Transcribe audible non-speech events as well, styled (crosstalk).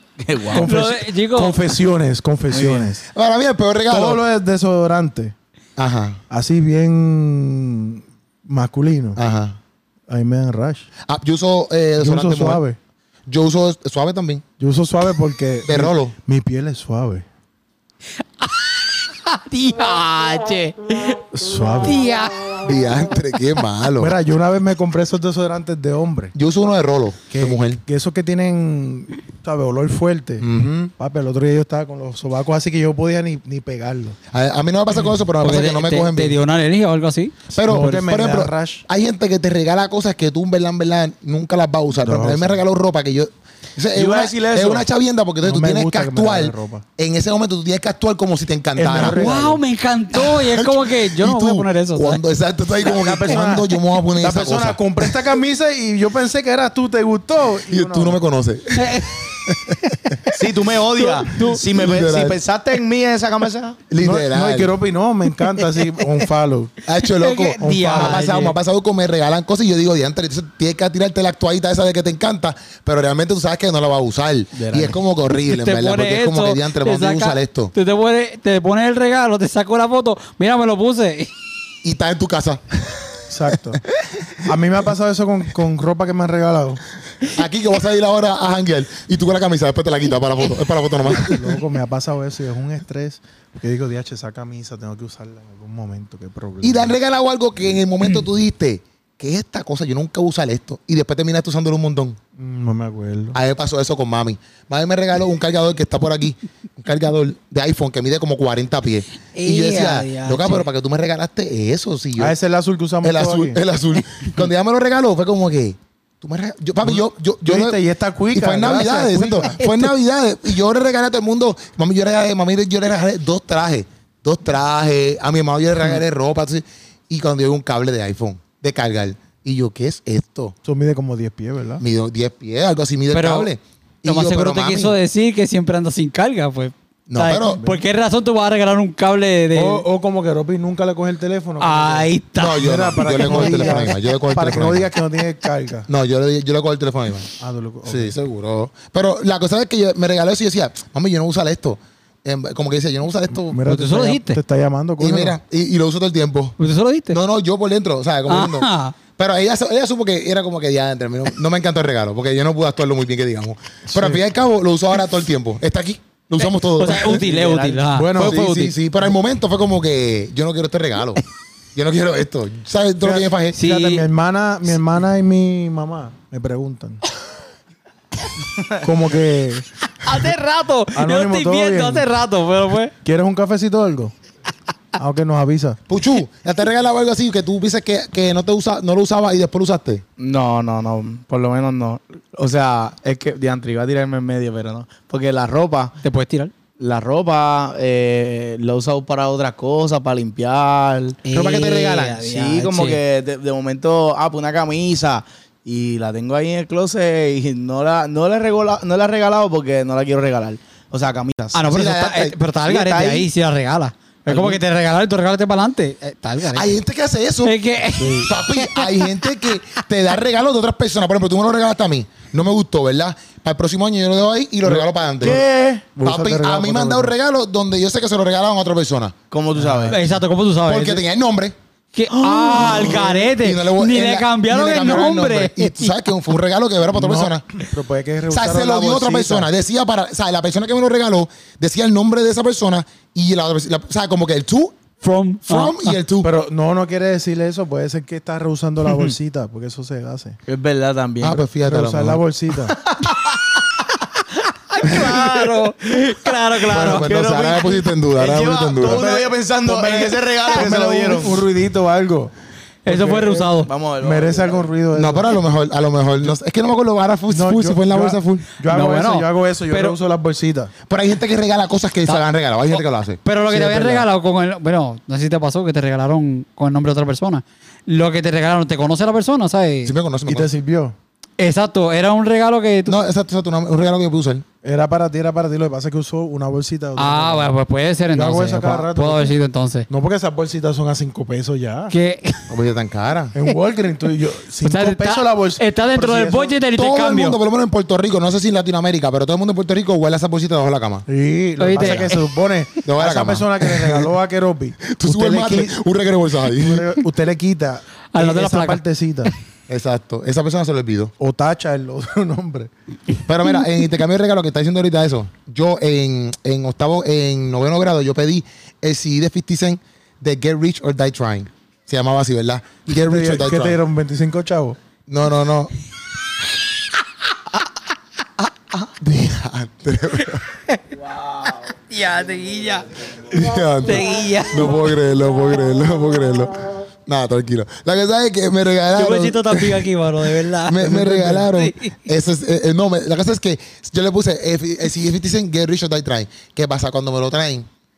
confes- Lo de- eh, digo- confesiones, confesiones. Para mí el peor Todo lo regalo. es desodorante, Ajá, así bien masculino. ajá. Ahí me dan rash. Ah, yo uso eh, Ah. Yo uso desodorante mujer. suave. Yo uso suave también. Yo uso suave porque. (laughs) De mi- rolo. Mi piel es suave. Diache. Suave. Dia. Diantre, qué malo. Mira, yo una vez me compré esos desodorantes de hombre. Yo uso uno de rolo, de mujer. Que esos que tienen, ¿sabes? Olor fuerte. Papi, el otro día yo estaba con los sobacos así que yo podía ni, ni pegarlo. A, a mí no me pasa con eso, pero me Porque pasa te, que no me te- cogen te bien. dio una alergia o algo así. Pero, No, por porque me da ejemplo, rash. hay gente que te regala cosas que tú, en verdad, en verdad, nunca las vas a usar. Por ejemplo, a mí me regaló ropa que yo. o sea, es, Yo iba a una, decir es eso. una chavienda porque entonces No me tú tienes que gusta que me regalen actuar. ropa. en ese momento tú tienes que actuar como si te encantara. mejor regalo. ¡Wow! Me encantó. Y es como que yo Y no tú, voy a poner eso. ¿sabes? (laughs) Cuando, exacto, está ahí como que persona- cuando yo me voy a poner La esa persona cosa. compré esta camisa y yo pensé que eras tú, te gustó. Y yo, yo, tú no me conoces. Sí, (laughs) tú me odias. Tú- tú- si, me, pe- Literal. si pensaste en mí en esa camisa. Literal. No, no, y quiero opinar, me encanta así, (laughs) un follow. Ha hecho loco. Es que, Me ha diache. pasado, me ha pasado que me regalan cosas y yo digo, diantre, entonces tienes que tirarte la actuadita esa de que te encanta, pero realmente tú sabes que no la vas a usar. Y es como que horrible, en te verdad, pone porque es como eso, que diantre, te vamos a saca- usar esto. Te, te, pone, te pone el regalo, te saco la foto. Mira, me lo puse. Y estás en tu (laughs) casa. Exacto. A mí me ha pasado eso con, con ropa que me han regalado. Aquí que vas a ir ahora a janguear y tú con la camisa, después te la quitas para la foto. Es para la foto nomás. Loco, me ha pasado eso y es un estrés. Porque digo, DH, esa camisa tengo que usarla en algún momento, qué problema. (laughs) Y te han regalado algo que en el momento tú dijiste, ¿qué es esta cosa? Yo nunca voy a usar esto. Y después terminaste usándolo un montón. Mm, No me acuerdo. A mí me pasó eso con mami. Mami me regaló un cargador que está por aquí, un cargador de iPhone que mide como 40 pies. Y yo decía, Ea, loca, diache. pero ¿para qué tú me regalaste eso? Si yo, Ah, ese es el azul que usamos el todos azul, aquí. el azul. (laughs) Cuando ella me lo regaló, fue como que, tú me regal- yo, papi, yo, yo, yo, Viste, y esta cuica, y fue en gracias, Navidades, cuica. exacto. Fue en Navidades. Y yo le regalé a todo el mundo, mami, yo le regalé, mami, yo le regalé dos trajes, dos trajes. A mi hermano yo le regalé ropa. así. Y cuando yo vi un cable de iPhone, de cargar. Y yo, ¿qué es esto? Eso mide como 10 pies, ¿verdad? Mido 10 pies, algo así mide el Pero cable. Y lo más yo, seguro pero, te mami, quiso decir que siempre ando sin carga, pues. No, ¿Sabes? pero- Oh, ¿Por qué razón tú vas a regalar un cable de.? O, o como que Ropi nunca le coge el teléfono. como Ahí que- está. No, yo Mira, no, yo le que no cojo el digas- teléfono a mi mamá, yo le cojo el Para que teléfono a no mi digas que no tiene carga. No, yo le, yo le cojo el teléfono a mi mamá. Ah, tú lo co- Sí, seguro. Pero la cosa es que yo- me regaló eso y yo decía, mami, yo no voy a usar esto. Em, Como que decía, yo no voy a usar esto. Mira, Pero te tú solo está llam- dijiste. Te está llamando, y cógelo. mira, y, y lo uso todo el tiempo. ¿Usted se lo diste? No, no, yo por dentro, o sea, como Ajá. diciendo- Pero ella, su- ella supo que era como que ya entre mí. No, no me encantó el regalo, porque yo no pude actuarlo muy bien, que digamos. Pero al fin y al cabo, lo uso ahora todo el tiempo. Está aquí, lo usamos todo. O sea, es útil, es útil. ajá. Bueno, Fue- sí, fue sí, útil. sí. Pero al momento fue como que yo no quiero este regalo. Yo no quiero esto. ¿Sabes todo lo que me fajé? Sí. (laughs) Fíjate, mi hermana, mi hermana y mi mamá me preguntan. Como que, Hace rato. yo lo Anónimo, estoy todo viendo bien. hace rato, pero (laughs) pues. ¿quieres un cafecito o algo? Aunque nos avisa. Puchu, ya te regalaba algo así que tú dices que, que no te usa, no lo usabas y después lo usaste. No, no, no. Por lo menos no. O sea, es que diantre, iba a tirarme en medio, pero no. Porque la ropa, Te puedes tirar. la ropa eh, la he usado para otras cosas, para limpiar. Ropa que te regalan. Eh, Sí, adiache. como que de, de momento, ah, pues una camisa. Y la tengo ahí en el closet y no la, no la, he regola- no la he regalado porque no la quiero regalar. O sea, camisas. Ah, no, pero, Sí, eso la- está, eh, pero está al sí, está garete ahí. ahí. si la regala. Es como que te regalaron y tú regalaste para adelante. Eh, Está al garete. Hay gente que hace eso. (laughs) Es que- eh, Papi, hay gente que te da regalos de otras personas. Por ejemplo, tú me lo regalaste a mí. No me gustó, ¿verdad? Para el próximo año yo lo dejo ahí y lo regalo para adelante. ¿Qué? Papi, a mí me han dado regalos donde yo sé que se lo regalaron a otra persona. ¿Cómo tú sabes? Exacto, ¿cómo tú sabes? Porque tenía el nombre. Que- (gasps) ah, al garete. y no voy- Ni en le la- cambiaron ni le el nombre. Y tú sabes que fue un regalo que era para otra persona. Pero puede que O sea, rehusaron se la lo dio a otra bolsita. persona. Decía para. O sea, la persona que me lo regaló decía el nombre de esa persona y la otra. la- o sea, como que el tú, (laughs) From. from Ah, y el tú. Pero no, no quiere decirle eso. Puede ser que está (laughs) rehusando la bolsita, porque eso se hace. Es verdad también. Ah, pues fíjate. a lo Rehusar la mejor. bolsita. (laughs) ah, Claro. Claro, Bueno, claro. pues entonces, ahora me pusiste en duda. Él Ahora me lleva pusiste en todo duda. Pues un día pensando en ese regalo que se Pónmelo lo un- dieron. Un, ruidito o algo. Eso fue rehusado. Vamos a ver. vamos a ver. Merece algún ruido. eso. No, pero a lo mejor, a lo mejor, no sé. es que no me acuerdo ahora full, No, full, yo- si fue en la yo- bolsa full. Yo hago eso, No, bueno, yo hago eso, yo pero- reuso las bolsitas. Pero hay gente que regala cosas que se las han regalado, hay gente que lo hace. Pero lo que Sí, te es habían verdad. regalado con el. Bueno, no sé si te pasó que te regalaron con el nombre de otra persona. Lo que te regalaron, ¿te conoce la persona? ¿Sabes? Si me conoces, me Y te conoces. sirvió. Exacto, era un regalo que tú. No, exacto, exacto, un un regalo que yo pude usar. Era para ti, era para ti. Lo que pasa es que usó una bolsita. de otro ah, color. bueno, pues puede ser Yo hago entonces. eso cada Pu- rato. Puedo haber sido entonces. No porque esas bolsitas son a cinco pesos ya. Que. (laughs) No podía pues tan cara. En Walgreens, tú y yo. Cinco pesos la bolsita. está dentro del budget del Todo el mundo, intercambio. por lo menos en Puerto Rico, no sé si en Latinoamérica, pero todo el mundo en Puerto Rico huele a esa bolsita debajo de la cama. Sí, lo que Oíste. pasa es que se supone (laughs) No, a la esa cama. persona que le regaló a (laughs) Keropi, Tú usted, subes le madre, qui- un regalo de bolsa ahí. usted le (laughs) quita Al lado de la esa placa. (laughs) partecita Exacro, esa persona se lo olvidó. o tacha el otro nombre. Pero mira, en intercambio de regalo que está diciendo ahorita eso, yo en, en octavo, en noveno grado, yo pedí el CD de 50 Cent de Get Rich or Die Trying. Se llamaba así, (laughs) ¿verdad? Get Rich or Die ¿Qué te Trying. dieron? ¿25 chavos? No, no, no. Diantre, Ya, te guilla. diantre. guía. No puedo creerlo, no puedo creerlo, no puedo creerlo. Nada, tranquilo. La cosa es que me regalaron. Yo me siento tan pica aquí, mano, de verdad. me, me regalaron. (laughs) Sí. Eso es, eh, eh, no, me- la cosa es que yo le puse, eh, fi- eh, si ellos dicen Get Rich or Die Trying, ¿qué pasa? Cuando me lo traen,